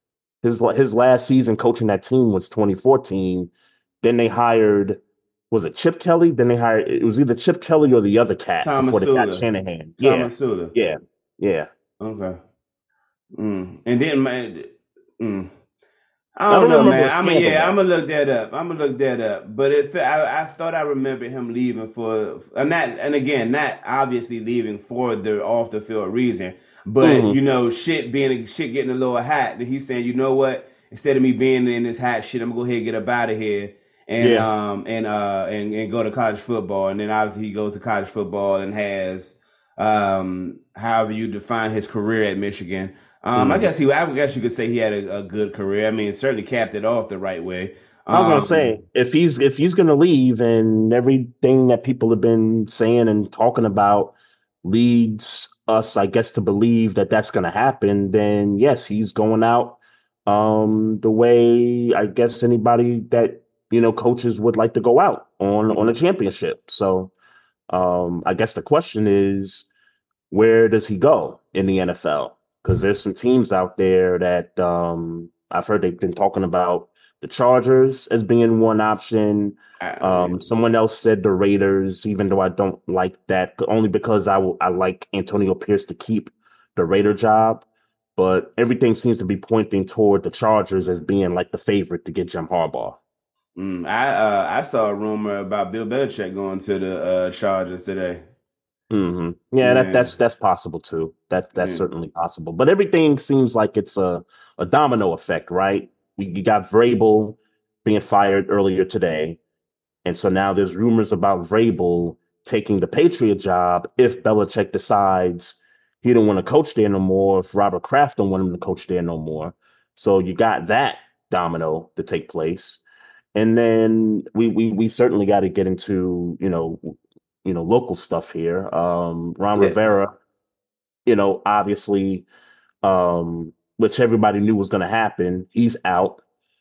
His his last season coaching that team was 2014. Then they hired, was it Chip Kelly? Then they hired, it was either Chip Kelly or the other cat Thomas before they got. Shanahan. Yeah, Tomsula. yeah, yeah. Okay. Mm. And then man, mm. I I don't don't know, man. I'm scandal. yeah, I'm gonna look that up. I'm gonna look that up. But if I, I thought I remembered him leaving for, and that, and again, not obviously leaving for the off the field reason, but Mhm. you know, shit being shit getting a little hot. That he's saying, you know what? Instead of me being in this hot shit, I'm gonna go ahead and get up out of here. And Yeah. um and uh and, and go to college football and then obviously he goes to college football and has um however you define his career at Michigan. Um, I Mhm. guess he, I guess you could say he had a, a good career. I mean, certainly capped it off the right way. I was gonna Um, say if he's if he's gonna leave and everything that people have been saying and talking about leads us, I guess, to believe that that's gonna happen, then yes, he's going out um the way I guess anybody that you know coaches would like to go out on on a championship. So um I guess the question is where does he go in the NFL? because there's some teams out there that um, I've heard they've been talking about the Chargers as being one option. Um, someone else said the Raiders, even though I don't like that, only because I I like Antonio Pierce to keep the Raider job. But everything seems to be pointing toward the Chargers as being like the favorite to get Jim Harbaugh. Mm, I uh, I saw a rumor about Bill Belichick going to the uh, Chargers today. hmm Yeah, that, that's that's possible too. That that's Yeah. certainly possible. But everything seems like it's a, a domino effect, right? We you got Vrabel being fired earlier today, and so now there's rumors about Vrabel taking the Patriot job if Belichick decides he don't want to coach there no more. If Robert Kraft don't want him to coach there no more, so you got that domino to take place, and then we we we certainly got to get into you know you know local stuff here. Um, Ron Yeah. Rivera, you know, obviously, um, which everybody knew was going to happen. He's out